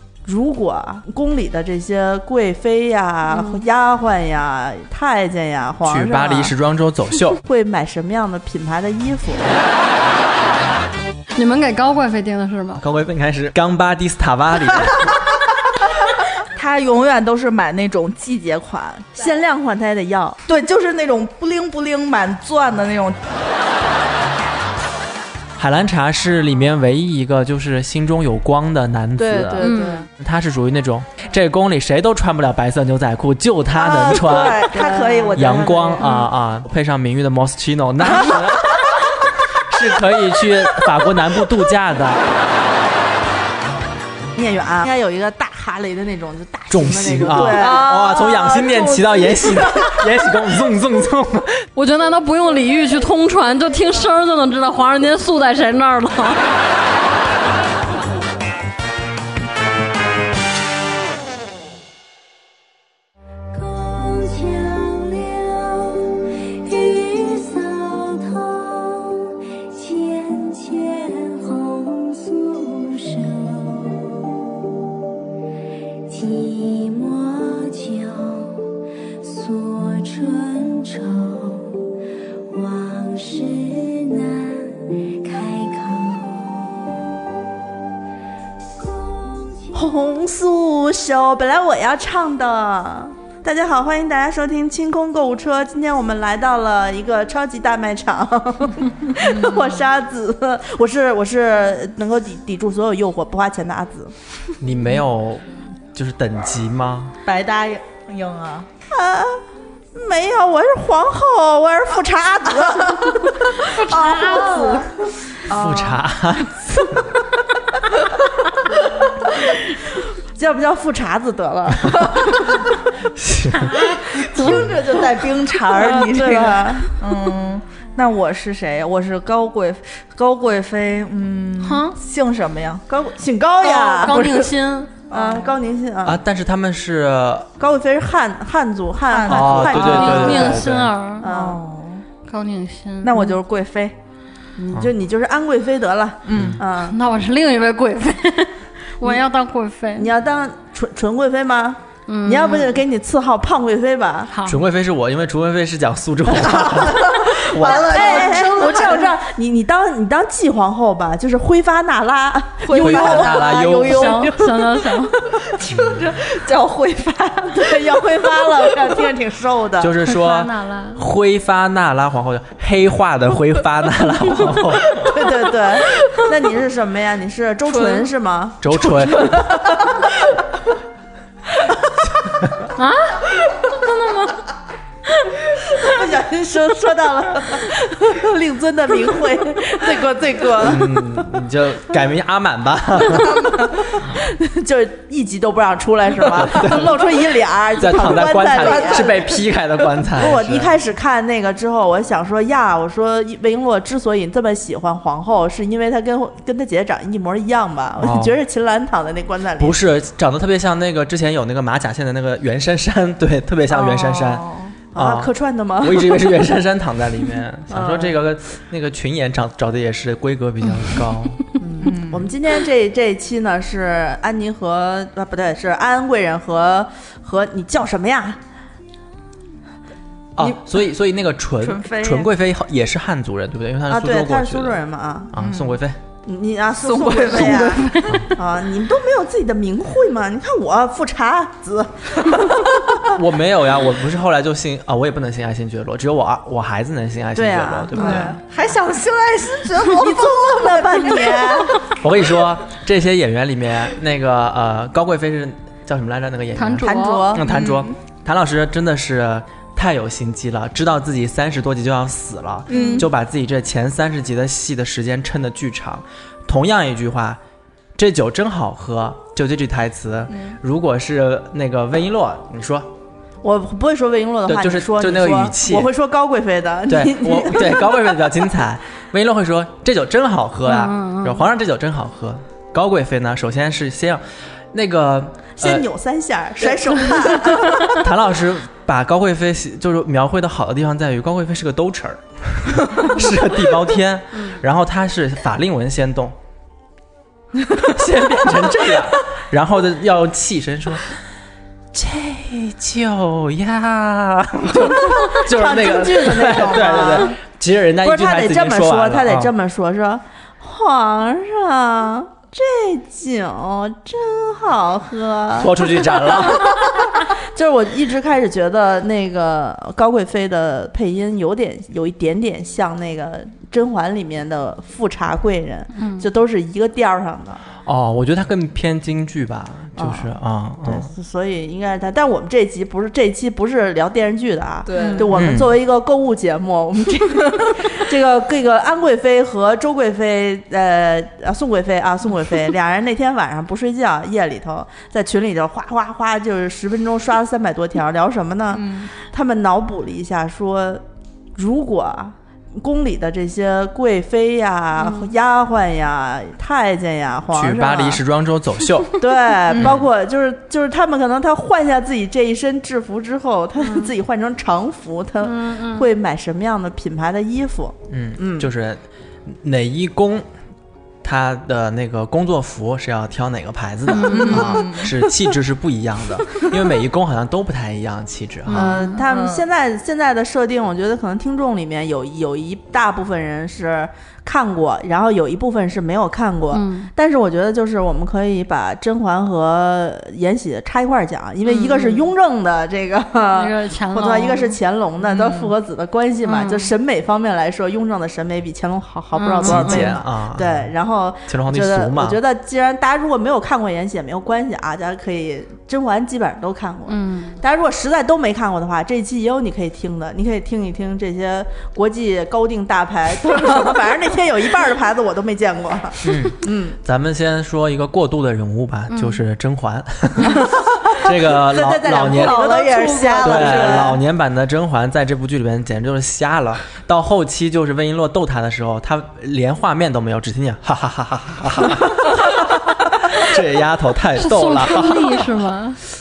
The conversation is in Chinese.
如果宫里的这些贵妃呀、嗯和丫鬟呀、太监呀、皇上、啊、去巴黎时装周走 秀会买什么样的品牌的衣服？你们给高贵妃定的是吗？高贵妃开始，冈巴迪斯塔瓦 里，她永远都是买那种季节款、限量款，她也得要。对，就是那种不灵不灵、满钻的那种。海兰察是里面唯一一个就是心中有光的男子，啊对对嗯对，他是属于那种这宫里谁都穿不了白色牛仔裤，就他能穿，啊、对他可以，我嗯阳光啊啊，配上名誉的 Moschino，那 是是可以去法国南部度假的。啊聂远应该有一个大哈雷的那种，就大重型啊，对哇，从养心殿骑到延禧的 延禧宫，zoom zoom zoom。我觉得难道不用李煜去通传，就听声儿就能知道皇上您宿在谁那儿了？宫墙柳，雨扫头，浅浅红素手。寂寞久，锁春愁。往事难开口。红素手，本来我要唱的。大家好，欢迎大家收听清空购物车。今天我们来到了一个超级大卖 场，我是阿紫，我是我是能够抵抵住所有诱惑不花钱的阿紫，你没有就是等级吗？白答应应啊，啊，没有，我是皇后，我是富察阿紫，啊富察阿紫，啊复查叫不叫富察子得 了？听着就带冰碴啊 儿，你这对个吧，嗯，那我是谁？我是高贵高贵妃，嗯，哼姓什么呀？高姓高呀，啊高不是定欣，啊，高宁信啊，啊，但是他们是高贵妃是汉汉族汉汉哦汉对对对族宁对宁心儿，啊，哦，高宁心。那我就是贵妃。你哦就你就是安贵妃得了，嗯啊，那我是另一位贵妃， 我要当贵妃你。要当纯纯贵妃吗？你要不就给你赐号胖贵妃吧？好，纯贵妃是我，因为纯贵妃是讲苏州 话，完了，哎哎哎，真 我知的道，我知道，你你当你当继皇后吧，就是挥发那 拉，挥悠悠啊发那拉悠悠行悠，行行 行，叫会发，对，要挥发了，我看听着挺瘦的。就是巴说纳拉。挥发那拉皇后， 黑化的挥发那拉皇后， 对对对，那你是什么呀？你是周纯是吗？ 周纯，不小心说说到了 令尊的名讳， 罪过罪过，嗯，你就改名阿满吧， 就是一集都不让出来是 吗？ 露出一脸儿，在躺在棺材里里，是被劈开的棺材不，。我是一开始看那个之后，我想说呀，我说魏璎珞之所以这么喜欢皇后，是因为她跟跟她姐姐长得一模一样吧？我哦就觉得是秦岚躺在那棺材里，不是长得特别像那个之前有那个马甲线的那个袁珊珊， 对，特别像袁珊珊。啊，客串的吗？ 我一直以为是袁珊珊躺在里面，想说这嗯个那个群演长找的也是规格比较高， 我们今天这这一期呢是安妮和啊不对是安贵人和和你叫什么呀？哦，所以所以那个纯纯妃纯贵妃好也是汉族人，对不对？因为她啊是苏州对，过她是去苏州的人嘛啊，啊，宋贵妃。你啊苏宋苏贵贵妃妃啊啊，你们都没有自己的名讳吗？你看我富察子， 我没有呀，我不是后来就信啊，我也不能信爱新觉罗，只有我啊我孩子能信爱新对觉啊罗，对不对？还想新爱新觉罗？ 你做梦了吧你？ 我跟你说，这些演员里面那个呃高贵妃是叫什么来着？那个演员谭卓谭卓嗯让谭嗯卓，谭老师真的是太有心机了，知道自己三十多集就要死了，嗯就把自己这前三十集的戏的时间撑得巨长。同样一句话，这酒真好喝，就这句台词，嗯如果是那个魏璎珞，你 说我不会说魏璎珞的话，对就是你说就那个你说语气我会说高贵妃的。对呃你我对高贵妃比较精 彩，魏璎珞会说这酒真好喝啊，嗯嗯嗯说皇上这酒真好喝。高贵妃呢，首先是先要那个呃先扭三下，甩手 帕，谭老师把高贵妃写就是描绘的好的地方在于，高贵妃是个兜齿儿，嗯是个地包天，然后她是法令纹先动，现在变成这样，然后呢要气声说。这酒呀，就就是那个，唱京剧的那种吗 啊对对对，其实人家不是一句他台得词这已经么说完了，啊他得这么，么说，说皇嗯上这酒真好喝。拖出去斩 了。就是我一直开始觉得那个高贵妃的配音有点有一点点像那个《甄嬛》里面的富察贵人，嗯就都是一个调儿上的。哦，我觉得他更偏京剧吧，就是啊，嗯哦对，所以应该是他。但我们这集不是这期不是聊电视剧的啊，对对我们嗯作为一个购物节目，我们这个这个这个安贵妃和周贵妃，呃，啊宋贵妃啊，宋贵妃俩人那天晚上不睡觉，夜里头在群里头哗哗哗，就是十分钟刷了三百多条，聊什么呢？他们脑补了一下，说如果啊宫里的这些贵妃呀、丫鬟呀、太监呀、皇上、啊、去巴黎时装周走秀， 对，包括就是就是他们可能他换下自己这一身制服之后，他自己换成常服，他会买什么样的品牌的衣服？嗯嗯就是哪一宫。他的那个工作服是要挑哪个牌子的嗯啊？是气质是不一样的，因为每一宫好像都不太一样气质啊。嗯、他们现在、现在的设定，我觉得可能听众里面有有一大部分人是看过，然后有一部分是没有看过。嗯但是我觉得，就是我们可以把甄嬛和延禧插一块儿讲，因为一个是雍正的这嗯个、那个乾我隆，知道一个是乾隆的，都是父和子的关系嘛，啊嗯就审美方面来说，雍正的审美比乾隆好好不知道多少极倍简嘛。啊，对，，然后乾隆皇帝觉得俗嘛我觉，得，既然大家如果没有看过《延禧》也没有关系啊，大家可以《甄嬛》基本上都看过。嗯，大家如果实在都没看过的话，这一期也有你可以听的，你可以听一听这些国际高定大牌都是 什么。反正那天有一半的牌子我都没见过。咱们先说一个过渡的人物吧，就是甄 嬛， 这个嗯对 老对对，老年老了也是瞎了，是对，吧老年版的甄嬛在这部剧里边简直就是瞎了。到后期就是魏璎珞逗她的时候，她连画面都没有，只听见哈哈哈哈哈哈哈。这丫头太是逗宋了。春丽是吗？